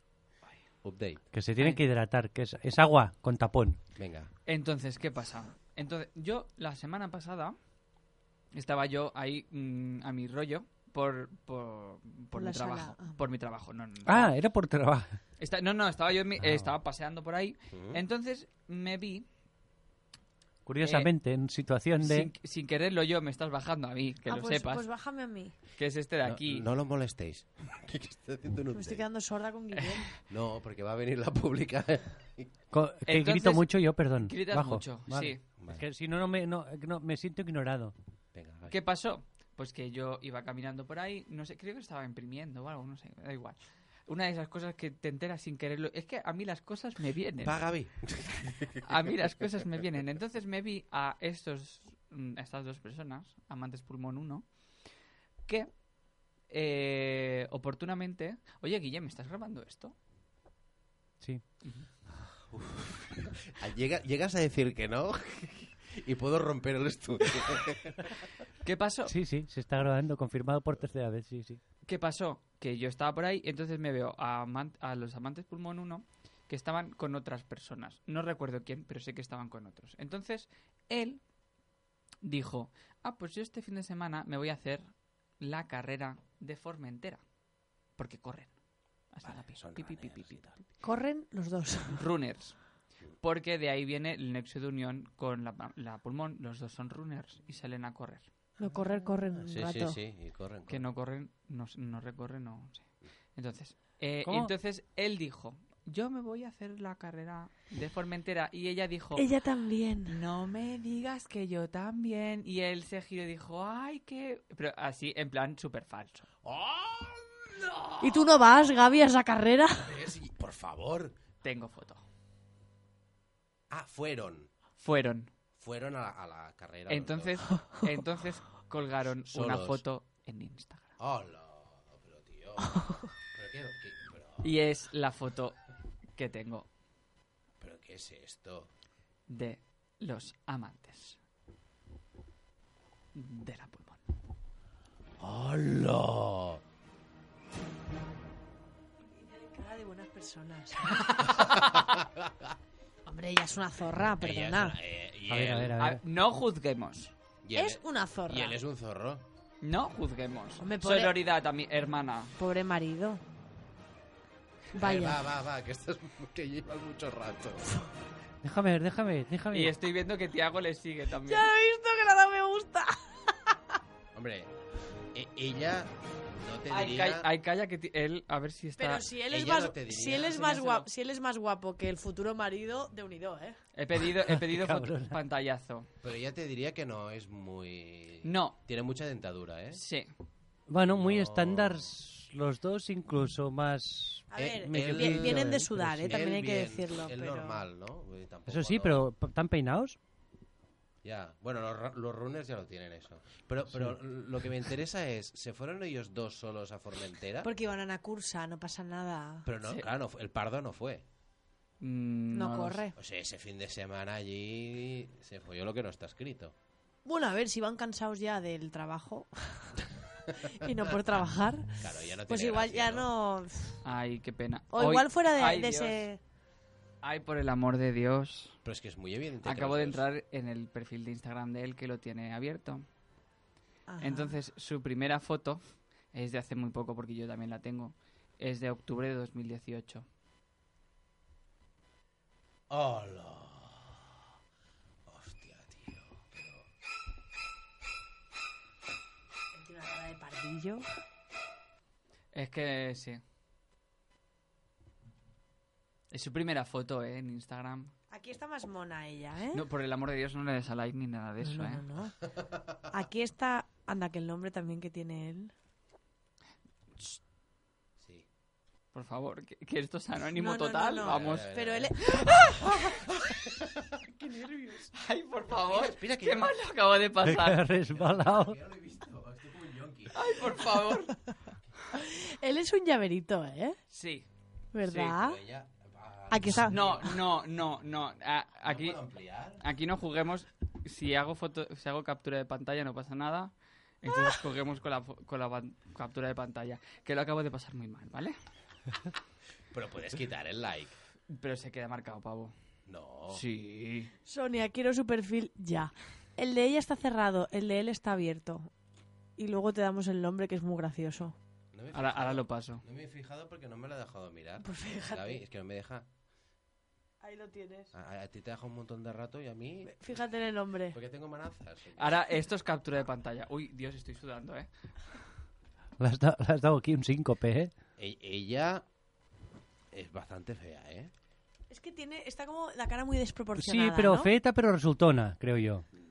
Update, Que se tiene que hidratar, que es, es agua con tapón. venga. Entonces, ¿qué pasa? Entonces, yo la semana pasada estaba yo ahí mm, a mi rollo por, por, por Por mi la sala, trabajo. ah. Por mi trabajo, no, no. no. Ah, era por trabajo. Esta- no, no, estaba yo en mi- eh, Ah. ¿Mm? estaba paseando por ahí. Entonces me vi, Curiosamente, en situación de... sin, sin quererlo yo, me estás bajando a mí, que Ah, lo pues, sepas, pues bájame a mí. que es este de No- aquí. No, lo molestéis. Que está haciendo un Me estoy update. quedando sorda con Guillermo. No, porque va a venir la pública. co- que Entonces, grito mucho yo, perdón. Gritas bajo. mucho, Vale. sí. Es que si no, no me, no, no, me siento ignorado. Venga, va. ¿Qué pasó? Pues que yo iba caminando por ahí, no sé, creo que estaba imprimiendo o algo, no sé, da igual. Una de esas cosas que te enteras sin quererlo. Es que a mí las cosas me vienen. Va, Gaby. A mí las cosas me vienen. Entonces me vi a estos mm, a estas dos personas, amantes pulmón 1, que eh, oportunamente... Oye, Guillem, ¿me estás grabando esto? Sí. Ah, llega- llegas a decir que no y puedo romper el estudio. ¿Qué pasó? Sí, sí, se está grabando, confirmado por tercera vez, sí, sí. ¿Qué pasó? Que yo estaba por ahí, entonces me veo a, aman- a los amantes pulmón 1 que estaban con otras personas. No recuerdo quién, pero sé que estaban con otros. Entonces, él dijo, ah, pues yo este fin de semana me voy a hacer la carrera de forma entera. Porque corren. Hasta la pi- son pi, pi, pi, runners pi, y pi, tal. Mm. pi. Corren los dos. Runners. Porque de ahí viene el nexo de unión con la, la pulmón. Los dos son runners y salen a correr. No, correr, corren un Sí, sí, rato. sí, y corren. que corren. no corren, no, s- no recorren, no sé. Entonces, eh, ¿Cómo? entonces él dijo, yo me voy a hacer la carrera de Formentera. Y ella dijo, Ella también. no me digas que yo también. Y él se giró y dijo, ay, que... Pero así, en plan súper falso. ¡Oh, ¿Y tú no vas, Gaby, a esa carrera? Es- y- Por favor. Tengo foto. Ah, fueron. Fueron. Fueron a la, a la carrera. los Entonces, dos. entonces colgaron una Solos. foto en Instagram. Hola, pero tío. ¿Pero qué, qué- pero- Y es la foto que tengo pero qué es esto? de los amantes de la pulmón. ¡Hola! Cara de buenas personas. Hombre, ella es una zorra, Ella es perdona. una- eh, y A ver, él- a ver, a A- ver. Ah, no juzguemos. y él- Es una zorra. Y él es un zorro. No juzguemos. Hombre, pobre- Sororidad a mi hermana. Pobre marido. Eh, va, Vaya. va, va, que, estás, que llevas mucho rato. Déjame ver, déjame ver, déjame Y ver. estoy viendo que Tiago le sigue también. he visto que la da me gusta. Hombre, e- ella no te Ay, diría... calla, ay, calla, que ti- él, a ver si está. Pero si él es Ella más, no te diría. si él es más Enséñaselo. guapo, si él es más guapo que el futuro marido de Unido, ¿eh? He pedido, he pedido fo- Cabrona. pantallazo. Pero ella te diría que no es muy... No, Tiene mucha dentadura, ¿eh? sí. Bueno, muy No. estándar s- los dos incluso más... A Eh, ver, él- vi- vienen de él- sudar, ¿eh? él también hay que pues bien, decirlo. él pero... normal, ¿no? Eh, tampoco Eso sí, no- pero ¿tan peinados? Ya, bueno, los, ra- los runners ya lo tienen eso. Pero, pero lo que me interesa es, ¿se fueron ellos dos solos a Formentera? Porque iban a una cursa, no pasa nada. Pero no, Sí. claro, no fu- el pardo no fue. Mm, no, lo corre. sé. O sea, Pues ese fin de semana allí se folló lo que no está escrito. Bueno, a ver, si van cansados ya del trabajo y no por trabajar, Claro, ya no tiene pues igual gracia, ya no... Ay, qué pena. O Hoy- igual fuera de, ay, de Dios. ese... Ay, por el amor de Dios. Pero es que es muy evidente. que Acabo los de dos- entrar en el perfil de Instagram de él que lo tiene abierto. Ajá. Entonces, su primera foto es de hace muy poco, porque yo también la tengo. Es de octubre de 2018. ¡Hola! Hostia, tío. Tiene una cara de pardillo. Es que sí. Es su primera foto, ¿eh? En Instagram. Aquí está más mona ella, ¿eh? No, por el amor de Dios, no le des a like ni nada de eso, no, ¿eh? no, no. Aquí está... Anda, que el nombre también que tiene él. Sí. Por favor, que, que esto es anónimo No, no, no, total. no. Eh, Vamos. A ver, a ver, Pero a él... ver. Ay, por favor. Espera, que Qué yo- mal lo acabo de pasar. Resbalado. Ya lo he visto. Estoy como un yonki. Ay, por favor. Él es un llaverito, ¿eh? Sí. ¿Verdad? Pero ella- ah, Aquí está. No, no, no, no. A- ¿no aquí, puedo ampliar? aquí no juguemos. Si hago foto, si hago captura de pantalla no pasa nada. Entonces juguemos con la, fo- con la pan- captura de pantalla. Que lo acabo de pasar muy mal, ¿vale? Pero puedes quitar el like. Pero se queda marcado, pavo. No. Sí. Sonia, quiero su perfil ya. El de ella está cerrado, el de él está abierto. Y luego te damos el nombre que es muy gracioso. No me he Ahora, fijado. ahora lo paso. No me he fijado porque no me lo ha dejado mirar. Pues fíjate. Gaby, es que no me deja. Ahí lo tienes. A, a- a ti te deja un montón de rato y a mí. Fíjate en el nombre. Porque tengo manazas. Ahora esto es captura de pantalla. Uy, Dios, estoy sudando, ¿eh? Le has, da- le has dado aquí un síncope, ¿eh? E- ella es bastante fea, ¿eh? Es que tiene, está como la cara muy Sí, desproporcionada. pero ¿no? feta, pero resultona, creo yo.